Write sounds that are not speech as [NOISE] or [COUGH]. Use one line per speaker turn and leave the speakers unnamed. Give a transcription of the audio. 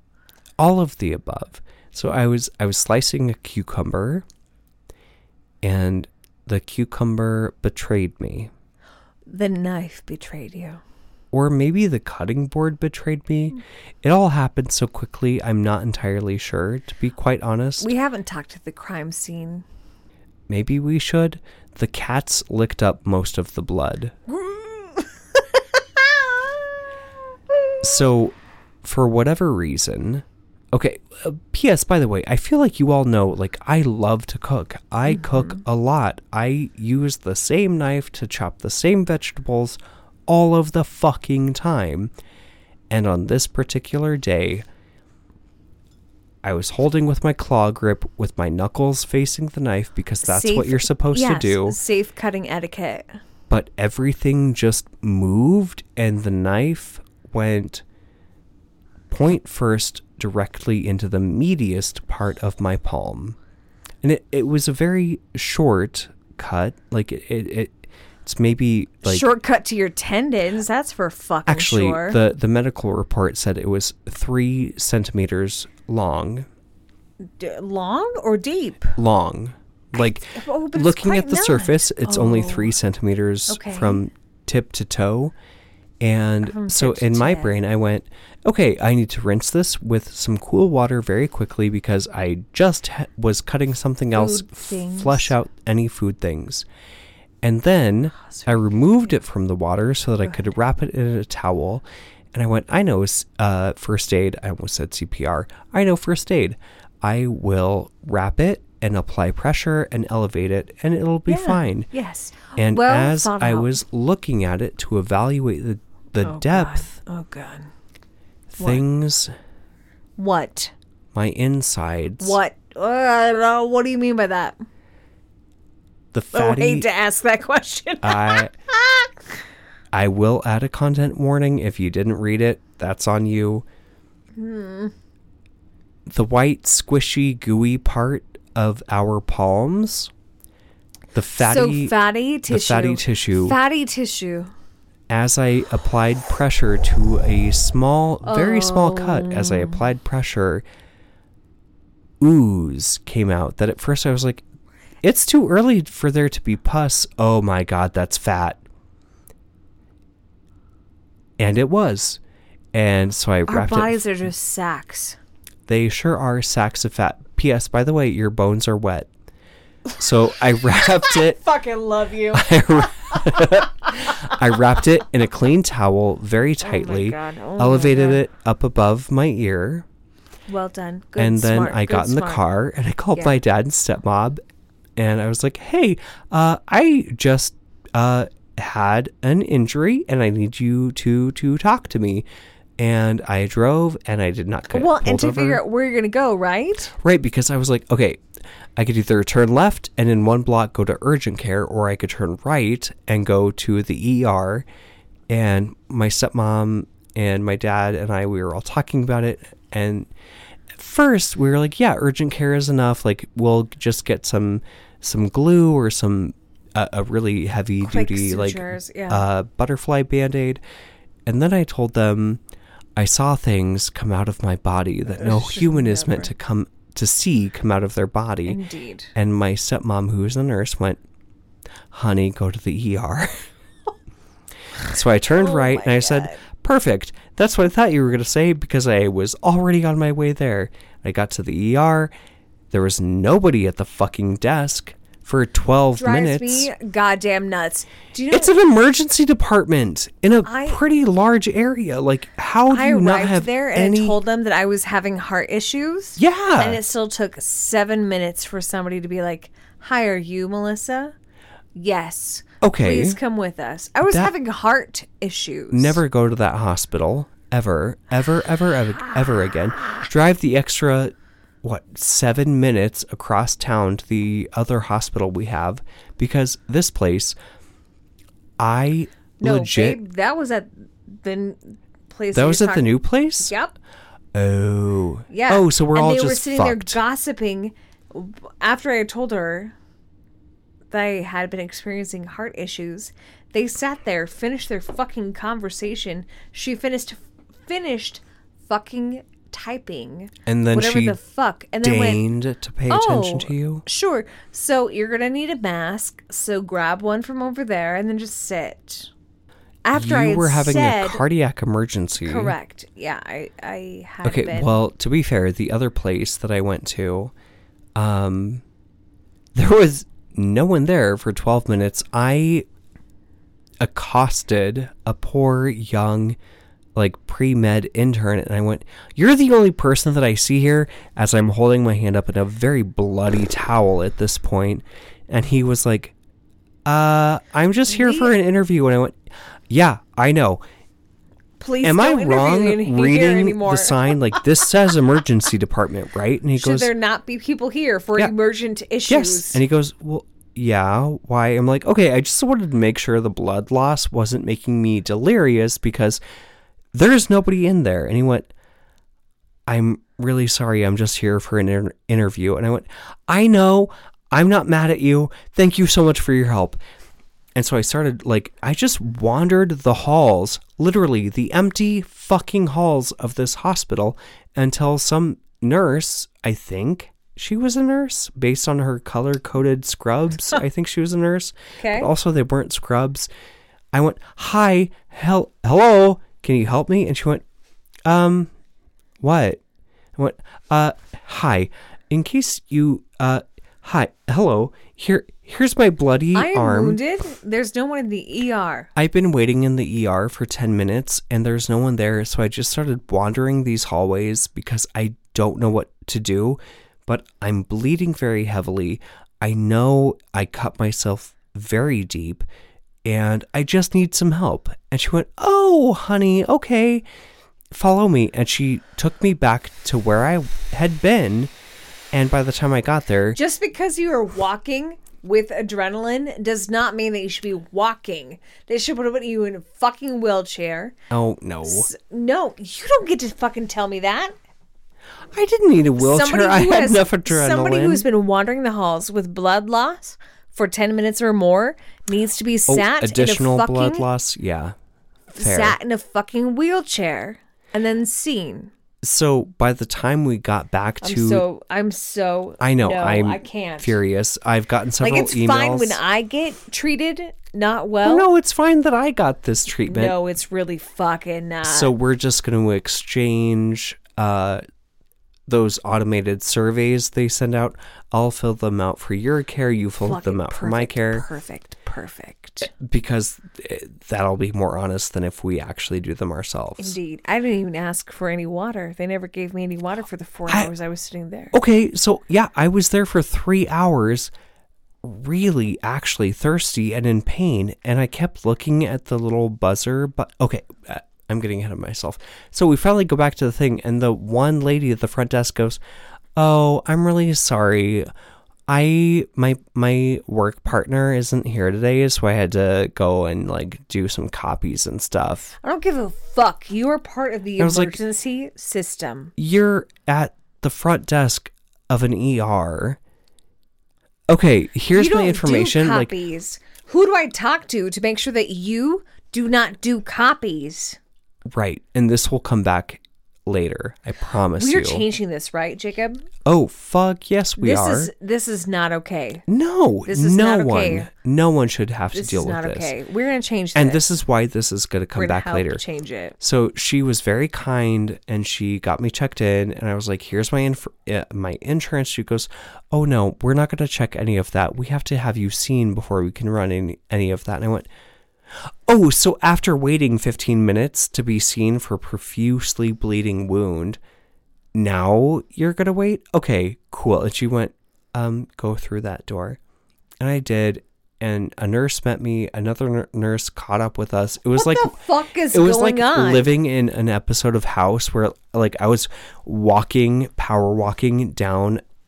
all of the above. So I was I was slicing a cucumber and the cucumber betrayed me.
The knife betrayed you.
Or maybe the cutting board betrayed me. It all happened so quickly, I'm not entirely sure, to be quite honest.
We haven't talked to the crime scene.
maybe we should. The cats licked up most of the blood. So, for whatever reason, okay. Uh, P.S. By the way, I feel like you all know, like I love to cook. I cook a lot. I use the same knife to chop the same vegetables all of the fucking time. And on this particular day, I was holding with my claw grip with my knuckles facing the knife because [LAUGHS] that's what
Safe-
you're supposed
yes,
to do
Safe cutting etiquette.
but everything just moved and the knife went point first directly into the meatiest part of my palm. And it, it was a very short cut. Like it, it, it it's maybe like
Shortcut to your tendons. That's for fucking
actually
sure.
the, the medical report said it was three centimeters long.
D- long or deep?
Long. Like
Oh, but it's
looking at
quite
the
not.
surface, it's only
Oh.
three centimeters
Okay.
from tip to toe. And
From
so
tip to
in my
tip.
brain, I went, okay, I need to rinse this with some cool water very quickly because I just ha- was cutting something else,
Food
f-
things.
flush out any food things. And then
Ah,
I removed it from the water so that I could wrap it in a towel. And I went, I know s- uh, first aid. I almost said CPR. I know first aid. I will wrap it and apply pressure and elevate it, and it'll be
Yeah.
fine.
Yes.
And
Well
as
thought
I
out.
was looking at it to evaluate the, the
Oh,
depth,
God. Oh god. What?
things,
What?
my insides,
What? Uh, what do you mean by that?
the
Oh, I hate
fatty
to ask that [LAUGHS] question.
I I will add a content warning if you didn't read it. That's on you. The white, squishy, gooey part of our palms, the fatty,
so fatty tissue.
the fatty tissue.
Fatty tissue.
as I applied pressure to a small, very small cut, as
Oh.
I applied pressure, ooze came out. That at first I was like, it's too early for there to be pus. Oh my God, that's fat. And it was. And so I
Our
wrapped it.
bodies are just sacks.
They sure are sacks of fat. P.S. By the way, your bones are wet. So I [LAUGHS] wrapped it
Fucking love [LAUGHS] you.
I wra- I wrapped it in a clean towel very tightly,
God. Oh my
elevated
God.
it up above my ear,
Well done. Good.
and then
smart,
I
good,
got in the
smart.
car and I called
Yeah.
my dad and stepmom, and I was like, "Hey, uh, I just uh, had an injury, and I need you to to talk to me." And I drove, and I did not get
Well,
pulled
and to
over.
figure out where you're gonna go, right?
Right, because I was like, okay, I could either turn left and in one block go to urgent care, or I could turn right and go to the ER. And my stepmom and my dad and I, we were all talking about it. And at first, we were like, yeah, urgent care is enough. Like, we'll just get some some glue or some uh, a really heavy
Quick
duty like
sutures, yeah.
uh, butterfly band aid. And then I told them I saw things come out of my body that no human is meant to come to see come out of their body.
Indeed.
And my stepmom, who is a nurse, went, E [LAUGHS]
Oh
Honey, go to the ER. so I turned right and I said, Perfect. That's what I thought you were going to say because I was already on my way there. I got to the ER. There was nobody at the fucking desk for 12
Drives
minutes.
me goddamn nuts. Do you know
It's an emergency department in a
I-
pretty large area. Like, how do
I
you
arrived
not have
there and
any?
I told them that I was having heart issues.
yeah,
And it still took seven minutes for somebody to be like, Hi, are you Melissa? Yes.
Okay.
Please come with us. I was
That-
having heart issues.
never go to that hospital ever, ever, ever, ever, ever again. Drive the extra, what, seven minutes across town to the other hospital we have because this place, I
No,
legit.
babe, that was at the n- place.
that
we
was at the
talked-
new place.
Yep.
Oh.
Yeah.
Oh, so we're
and
all
they
just
were sitting
fucked.
there gossiping after I told her that I had been experiencing heart issues. They sat there, finished their fucking conversation. She finished finished fucking typing.
And then
whatever
she
the fuck. And then went "Oh,"
deigned to pay attention to you.
Sure. So you're gonna need a mask. So grab one from over there and then just sit. After
you
I had
were having
said,
a cardiac emergency.
correct. Yeah, I I had
Okay,
been.
well, to be fair, the other place that I went to, um, there was no one there for 12 minutes. I accosted a poor young, like pre med intern, and I went, You're the only person that I see here, as I'm holding my hand up in a very bloody towel at this point. And he was like, uh, I'm just here for an interview. And I went, Yeah, I know.
Please
Am
don't
I
interview
wrong
me in here
reading
anymore. [LAUGHS]
the sign? Like, this says emergency department, right? And he
Should
goes,
there not be people here for
Yeah.
emergent issues?
Yes. And he goes, Well, yeah, why? I'm like, Okay, I just wanted to make sure the blood loss wasn't making me delirious because there's nobody in there. And he went, I'm really sorry. I'm just here for an inter- interview. And I went, I know. I'm not mad at you. Thank you so much for your help. And so I started, like, I just wandered the halls, literally the empty fucking halls of this hospital until some nurse, I think she was a nurse based on her color coded scrubs. I think she was a nurse.
Okay.
But also, they weren't scrubs. I went, Hi, hel- hello, can you help me? And she went, Um, what? I went, uh, hi. In case you, uh, hi, hello. Here, here's my bloody
I am
arm.
wounded. There's no one in the ER.
I've been waiting in the ER for 10 minutes and there's no one there, so I just started wandering these hallways because I don't know what to do, but I'm bleeding very heavily. I know I cut myself very deep and I just need some help. And she went, Oh, honey, okay, follow me. And she took me back to where I had been. And by the time I got there,
Just because you are walking with adrenaline does not mean that you should be walking. They should put you in a fucking wheelchair.
oh no,
S- No, you don't get to fucking tell me that.
I didn't need a wheelchair. I had enough adrenaline.
Somebody who's been wandering the halls with blood loss for 10 minutes or more needs to be
Oh,
sat
additional
in a fucking
blood loss. Yeah. Fair.
sat in a fucking wheelchair and then seen.
so by the time we got back
I'm
to,
so I'm so
I know
no,
I'm
I can't.
furious. I've gotten
Like
several
it's
emails.
fine when I get treated not well.
Oh, no, it's fine that I got this treatment.
No, it's really fucking not.
So we're just going to exchange uh, those automated surveys they send out. I'll fill them out for your care. You fill them out for my care.
Perfect, perfect.
because eh, that'll be more honest than if we actually do them ourselves.
Indeed. I didn't even ask for any water. They never gave me any water for the four
I-
hours I was sitting there.
Okay, so yeah, I was there for three hours, really actually thirsty and in pain, and I kept looking at the little buzzer. But okay, uh, I'm getting ahead of myself. So we finally go back to the thing, and the one lady at the front desk goes, "Oh, I'm really sorry." I my my work partner isn't here today, so I had to go and like do some copies and stuff.
I don't give a fuck. You are part of the
I was like-
emergency system.
you're at the front desk of an ER. Okay, here's
you don't
my information.
Do
Like,
copies. Who do I talk to to make sure that you do not do copies?
right, and this will come back later. I promise
We're
you.
changing this, right, Jacob?
oh fuck, yes we
this
are.
is this is not okay.
no,
This is
no
not
one,
okay.
no one should have
This
to deal
is
with
not
this.
okay. We're gonna change
And
this.
this is why this is going to come
We're gonna
back
help
later.
Change it.
So she was very kind and she got me checked in and I was like, "Here's my inf- uh, my insurance." She goes, "Oh no, we're not going to check any of that. We have to have you seen before we can run any any of that." And I went, "Oh, so after waiting 15 minutes to be seen for profusely bleeding wound, now you're going to wait? Okay, cool." And she went, "Um, go through that door." And I did. And a nurse met me. Another nur- nurse caught up with us. It was
What
like
the fuck is
it was
going
like
on?
living in an episode of House where like I was walking, power walking down